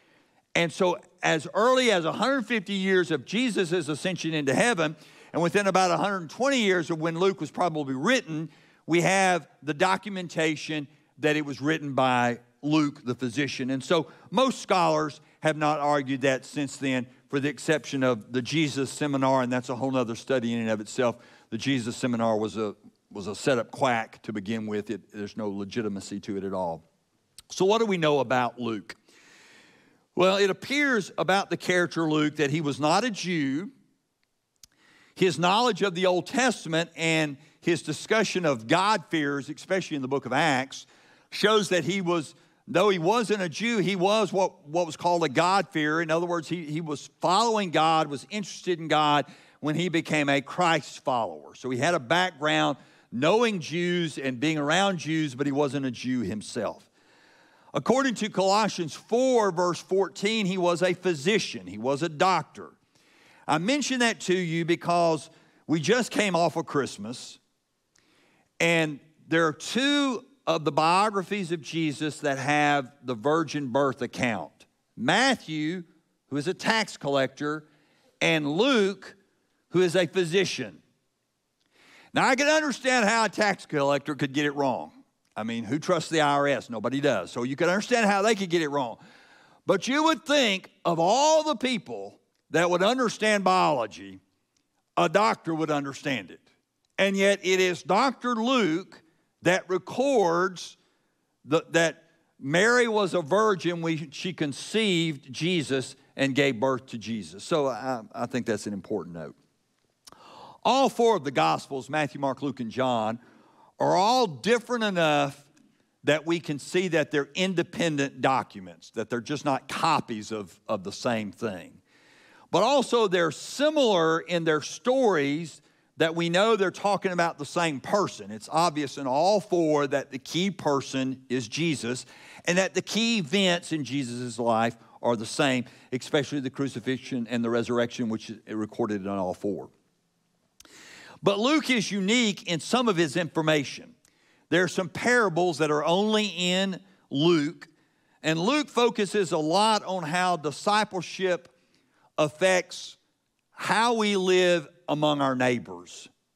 And so, as early as 150 years of Jesus' ascension into heaven, and within about 120 years of when Luke was probably written, we have the documentation that it was written by Luke the physician. And so, most scholars have not argued that since then, for the exception of the Jesus Seminar, and that's a whole other study in and of itself. The Jesus Seminar was a, was a setup quack to begin with, it, there's no legitimacy to it at all. So, what do we know about Luke? Well, it appears about the character Luke that he was not a Jew. His knowledge of the Old Testament and his discussion of God fears, especially in the book of Acts, shows that he was though he wasn't a Jew, he was what, what was called a God-fearer. In other words, he, he was following God, was interested in God when he became a Christ follower. So he had a background knowing Jews and being around Jews, but he wasn't a Jew himself. According to Colossians 4, verse 14, he was a physician, he was a doctor. I mention that to you because we just came off of Christmas, and there are two of the biographies of Jesus that have the virgin birth account Matthew, who is a tax collector, and Luke, who is a physician. Now, I can understand how a tax collector could get it wrong. I mean, who trusts the IRS? Nobody does. So you can understand how they could get it wrong. But you would think of all the people that would understand biology, a doctor would understand it. And yet it is Dr. Luke that records the, that Mary was a virgin when she conceived Jesus and gave birth to Jesus. So I, I think that's an important note. All four of the Gospels, Matthew, Mark, Luke, and John, are all different enough that we can see that they're independent documents, that they're just not copies of, of the same thing. But also, they're similar in their stories that we know they're talking about the same person. It's obvious in all four that the key person is Jesus and that the key events in Jesus' life are the same, especially the crucifixion and the resurrection, which is recorded in all four. But Luke is unique in some of his information. There are some parables that are only in Luke, and Luke focuses a lot on how discipleship affects how we live among our neighbors.